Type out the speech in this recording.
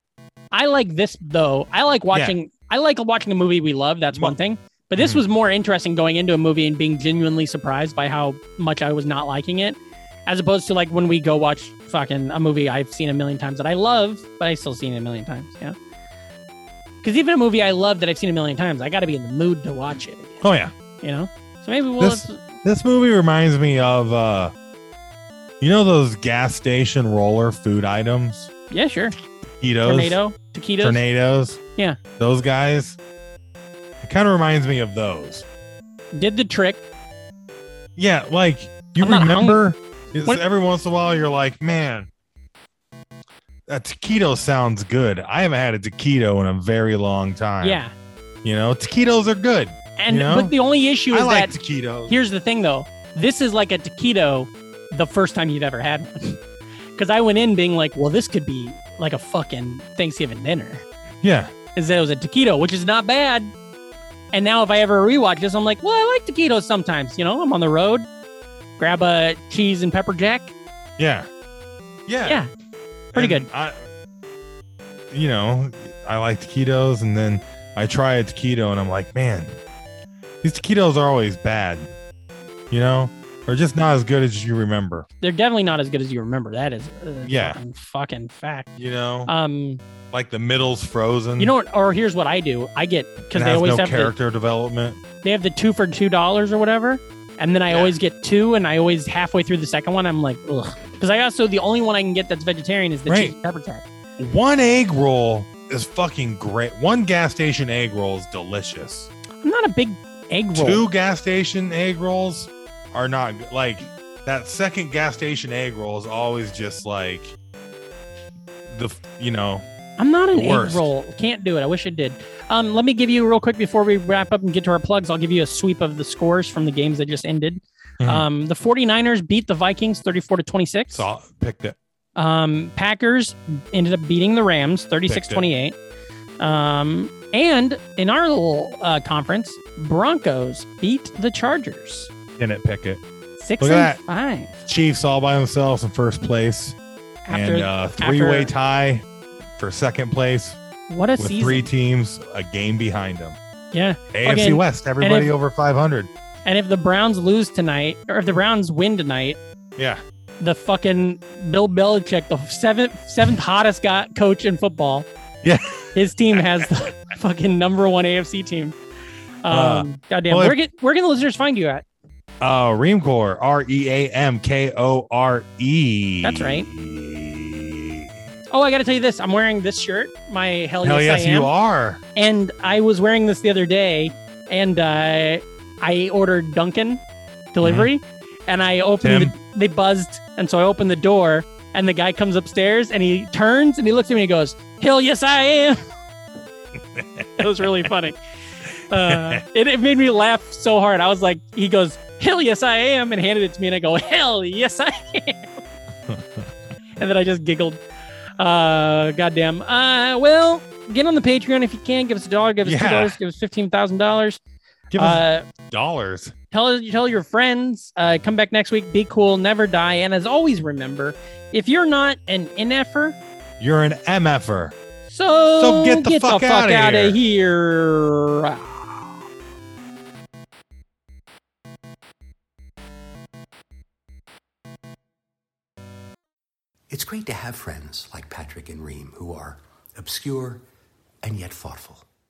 I like this though. I like watching I like watching a movie we love, that's Mo- one thing. But this Mhm. was more interesting going into a movie and being genuinely surprised by how much I was not liking it. As opposed to like when we go watch fucking a movie I've seen a million times that I love, but I still seen it a million times. Yeah. Because even a movie I love that I've seen a million times, I got to be in the mood to watch it. again, Oh yeah. You know. So maybe we'll. This- This movie reminds me of uh you know those gas station roller food items? Yeah, sure. Cheetos. Tornado, taquitos. Tornadoes. Yeah. Those guys. It kind of reminds me of those. Did the trick. Yeah, like you I'm not remember it's- What- every once in a while you're like, man, a taquito sounds good. I haven't had a taquito in a very long time. Yeah, You know, taquitos are good. and You know? but the only issue is I like that taquitos. here's the thing though. This is like a taquito, the first time you've ever had one. Because I went in being like, well, this could be like a fucking Thanksgiving dinner. yeah. Instead, it was a taquito, which is not bad. And now, if I ever rewatch this, I'm like, well, I like taquitos sometimes. You know, I'm on the road, grab a cheese and pepper jack, Yeah. Yeah. Yeah. Pretty And I, you know, I like taquitos, and then I try a taquito, and I'm like, man, these taquitos are always bad. You know, or just not as good as you remember. They're definitely not as good as you remember. That is a Yeah. fucking, fucking fact. You know, Um, like the middle's frozen. you know what? Or here's what I do. I get because and they has always no have the, character development. they have the two for two dollars or whatever, and then I Yeah. always get two, and I always halfway through the second one, I'm like, ugh, because I also the only one I can get that's vegetarian is the Right. cheese pepper tart. One egg roll is fucking great. One gas station egg roll is delicious. I'm not a big egg roll. two gas station egg rolls are not good. like that second gas station egg roll is always just like the f- you know I'm not an The egg worst. roll. Can't do it. I wish it did. Um, let me give you real quick before we wrap up and get to our plugs. I'll give you a sweep of the scores from the games that just ended. Mhm. Um, the 49ers beat the Vikings 34 to 26. saw picked it Um, Packers ended up beating the Rams 36 28. Um, and in our little uh, conference, Broncos beat the Chargers didn't pick it six Look and at five chiefs all by themselves in first place after and uh three-way after- tie for second place what a with season. three teams a game behind them Yeah. afc Again, west everybody if- over 500 And if the Browns lose tonight, or if the Browns win tonight, yeah the fucking Bill Belichick, the seventh seventh hottest guy, coach in football. Yeah. his team has the fucking number one AFC team. Um, Uh, goddamn, well, where get where can the listeners find you at? Uh, Reamcore, R E A M K O R E. That's right. Oh, I got to tell you this: I'm wearing this shirt. My hell, Hell Oh, yes, yes, I am. you are. And I was wearing this the other day, and uh, I ordered Dunkin' delivery, and I opened. Mm-hmm. Tim. The, they buzzed, and so I opened the door, and the guy comes upstairs, and he turns and he looks at me and he goes, "Hell yes, I am." it was really funny. Uh, it, it made me laugh so hard. I was like, he goes, "Hell yes, I am," and handed it to me, and I go, "Hell yes, I am," and then I just giggled. Uh, goddamn. Uh, well, get on the Patreon if you can. Give us a dollar. Give us two Yeah. dollars. Give us fifteen thousand dollars. Give us Uh, dollars. tell tell your friends. Uh, come back next week. Be cool. Never die. And as always, remember, if you're not an NFer, You're an MFer. so, So get the fuck outta outta here. here. It's great to have friends like Patrick and Reem who are obscure and yet thoughtful.